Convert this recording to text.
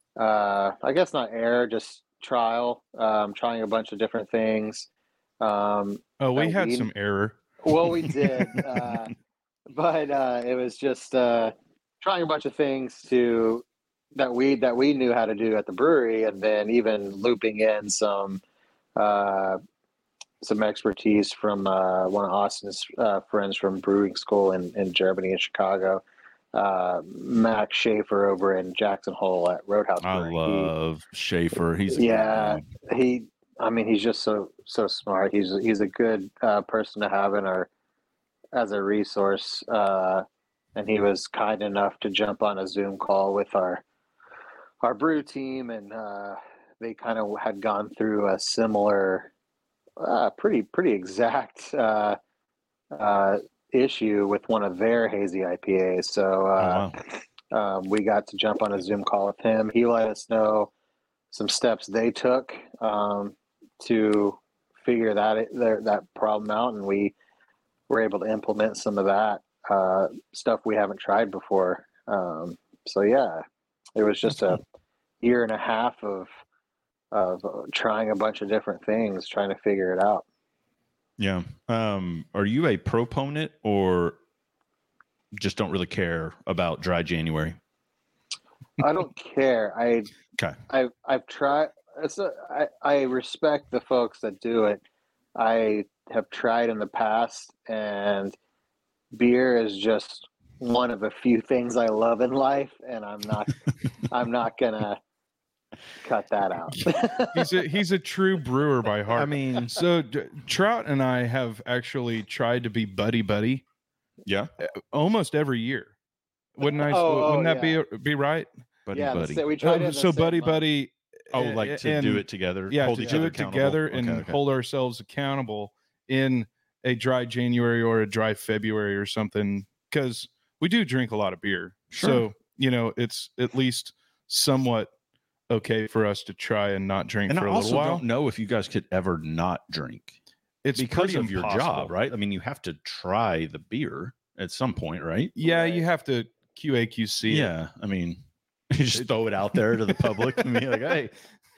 Uh, I guess not error, just trial, um, trying a bunch of different things. Um, oh, we that had weed. some error. well, we did, uh, but uh, it was just uh, trying a bunch of things to that we that we knew how to do at the brewery, and then even looping in some uh, some expertise from uh, one of Austin's uh, friends from brewing school in, in Germany and Chicago, uh, Max Schaefer over in Jackson Hole at Roadhouse. I Brewery. He- love Schaefer. He's good Yeah. dude. he i mean he's just so so smart he's he's a good uh, person to have in our as a resource uh and he was kind enough to jump on a zoom call with our our brew team and uh they kind of had gone through a similar uh pretty pretty exact uh uh issue with one of their hazy ipas so Oh, uh Uh-huh. wow. um, we got to jump on a Zoom call with him. He let us know some steps they took um, to figure that their, that problem out, and we were able to implement some of that uh, stuff we haven't tried before. Um, so yeah, it was just a year and a half of of uh, trying a bunch of different things, trying to figure it out. Yeah. Um, are you a proponent or just don't really care about dry January? I don't care. I Okay. I've I've tried. It's a, I, I respect the folks that do it. I have tried in the past, and beer is just one of a few things I love in life, and I'm not I'm not gonna cut that out. He's a he's a true brewer by heart. I mean, so D- Trout and I have actually tried to be buddy buddy yeah, almost every year. Wouldn't I? Oh, oh, wouldn't that be be right? buddy, yeah, buddy. So we tried Uh, it in the so same buddy month. buddy. oh, uh, like to and- do it together. yeah hold to each do other it accountable. together Okay, and okay. hold ourselves accountable in a dry january or a dry february or something because we do drink a lot of beer Sure. so you know it's at least somewhat okay for us to try and not drink And for I a also little while don't know if you guys could ever not drink it's because pretty of your impossible. job, right? I mean, you have to try the beer at some point, right? yeah Right. you have to qaqc uh, Yeah. I mean, you just throw it out there to the public and be like, hey,